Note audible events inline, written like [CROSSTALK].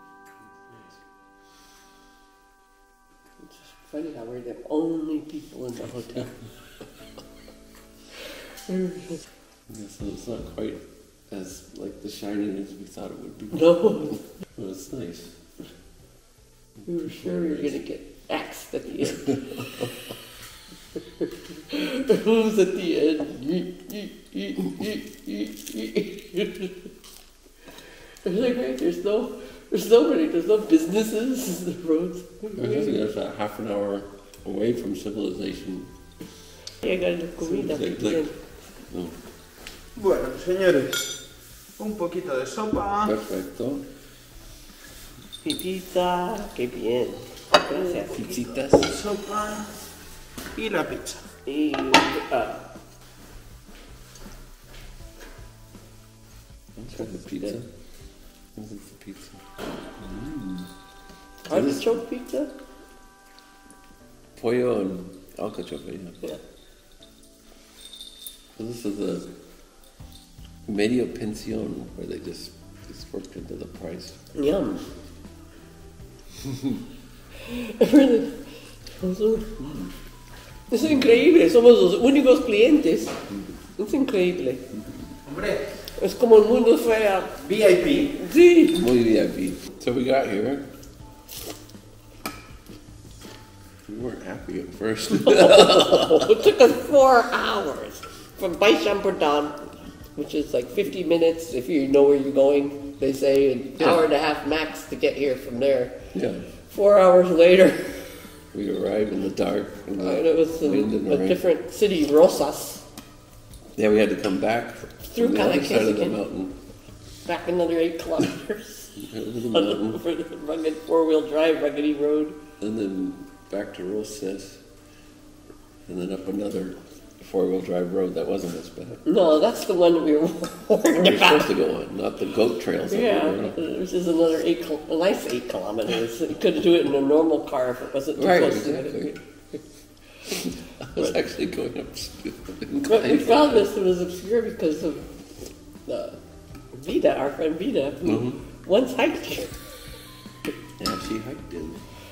Funny how we're the only people in the hotel. So it's not quite as like the shining as we thought it would be. no, But it's nice. we were sure we were gonna get axed at the end. [LAUGHS] Who's at the end? [LAUGHS] It's like, right, there's no, there's nobody, there's no businesses, the roads. I think that's a half an hour away from civilization. Yeah, I got comida. Like- like- No. Bueno, señores, un poquito de sopa, Perfecto. Pizza, qué bien. Gracias. Pizzitas. sopa y la pizza. Y, ah, I'll try the pizza. This is the pizza. Mm. artichoke pizza? Pollo and alcachofa. Yeah. Yeah. So this is a medio pension where they just just worked into the price. Yum. [LAUGHS] [LAUGHS] Really, Es increíble, somos los únicos clientes. Mm-hmm. Es increíble. Mm-hmm. Hombre, Es como el mundo fuera. VIP. Sí. Muy VIP. So we got here. We weren't happy at first. [LAUGHS] it took us four hours from Baix Empordà, which is like 50 minutes if you know where you're going. They say an Yeah. hour and a half max to get here from there. yeah. Four hours later, We arrived in the dark. And and it was in wind a rain. different city, Rosas. Yeah, we had to come back Through the other side of the mountain. Back another eight kilometers [LAUGHS] Over the mountain. [LAUGHS] over the rugged four-wheel drive, ruggedy road. and then back to Rosas. And then up another four-wheel drive road that wasn't as bad. No, that's the one we were worried We were supposed about. to go on, not the goat trails. That Yeah, we were on. which is another eight, kil- a nice eight kilometers. You could do it in a normal car if it wasn't too Right, close to exactly. [LAUGHS] [LAUGHS] I was actually going up. But we found this it was obscure because of uh, Vida, our friend Vida, who Mm-hmm. once hiked here. Yeah, she hiked in.